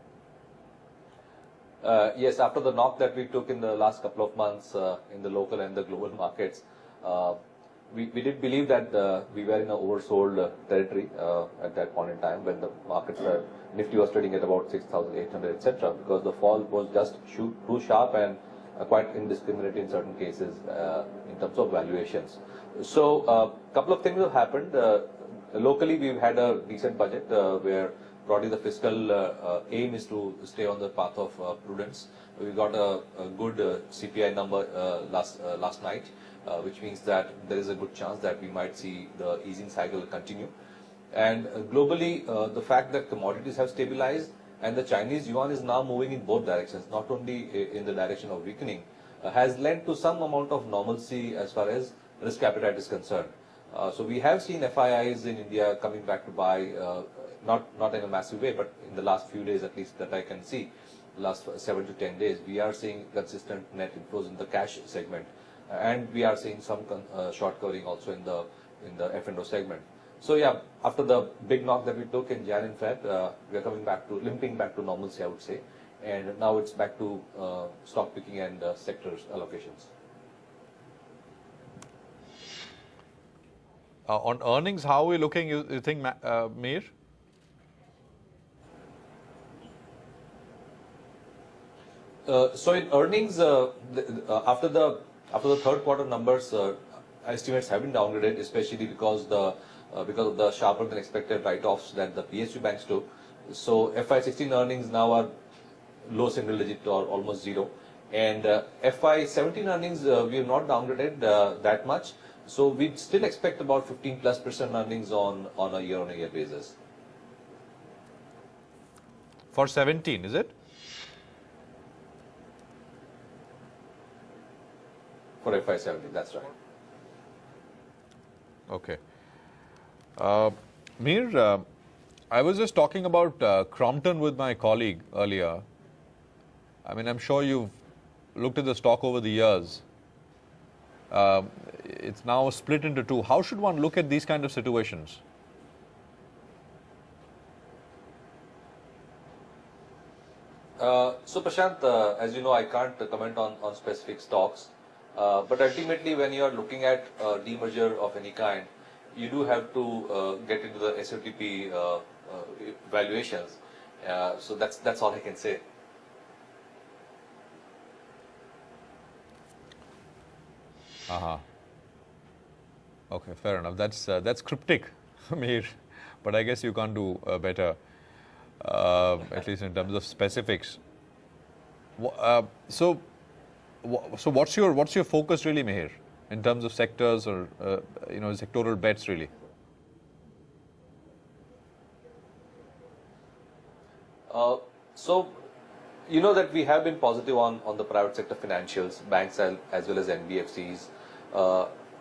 Uh, yes, after the knock that we took in the last couple of months uh, in the local and the global markets, uh, we, we did believe that uh, we were in an oversold uh, territory uh, at that point in time when the markets were Nifty was trading at about 6,800, etc. Because the fall was just too sharp and uh, quite indiscriminate in certain cases uh, in terms of valuations. So a couple of things have happened. locally, we've had a decent budget where broadly the fiscal uh, uh, aim is to stay on the path of uh, prudence. We got a, a good CPI number last last night, which means that there is a good chance that we might see the easing cycle continue. And globally, the fact that commodities have stabilized and the Chinese yuan is now moving in both directions, not only in the direction of weakening, has led to some amount of normalcy as far as risk appetite is concerned. Uh, so we have seen FIIs in India coming back to buy uh, not not in a massive way, but in the last few days at least that I can see, last seven to ten days, we are seeing consistent net inflows in the cash segment, and we are seeing some uh, short covering also in the in the F&O segment. So yeah, after the big knock that we took in Jan and Feb, uh, we are coming back to limping back to normalcy, I would say, and now it's back to uh, stock picking and uh, sectors allocations. Uh, on earnings, how are we looking, you, you think, Mir? So in earnings, uh, the, uh, after the after the third quarter numbers, uh, estimates have been downgraded, especially because the uh, because of the sharper than expected write-offs that the PSU banks took. So FY16 earnings now are low single digit or almost zero, and FY17 earnings we have not downgraded that much. So we still expect about 15 plus percent earnings on on a year-on-year basis. For 17, is it? For FY17. That's right. Okay. Uh, Mir, uh, I was just talking about uh, Crompton with my colleague earlier. I mean, I'm sure you've looked at the stock over the years. Uh, it's now split into two. How should one look at these kind of situations? Uh, so, Prashant, uh, as you know, I can't comment on, on specific stocks. Uh, but ultimately, when you are looking at a demerger of any kind, you do have to uh, get into the SOTP uh, uh, valuations. Uh, so that's that's all I can say. Uh huh. Okay, fair enough. That's that's cryptic, Mir, but I guess you can't do better, at least in terms of specifics. so so what's your what's your focus really, Mihir, in terms of sectors or uh, you know sectoral bets really? Uh, so you know that we have been positive on on the private sector financials, banks as well as NBFCs, uh,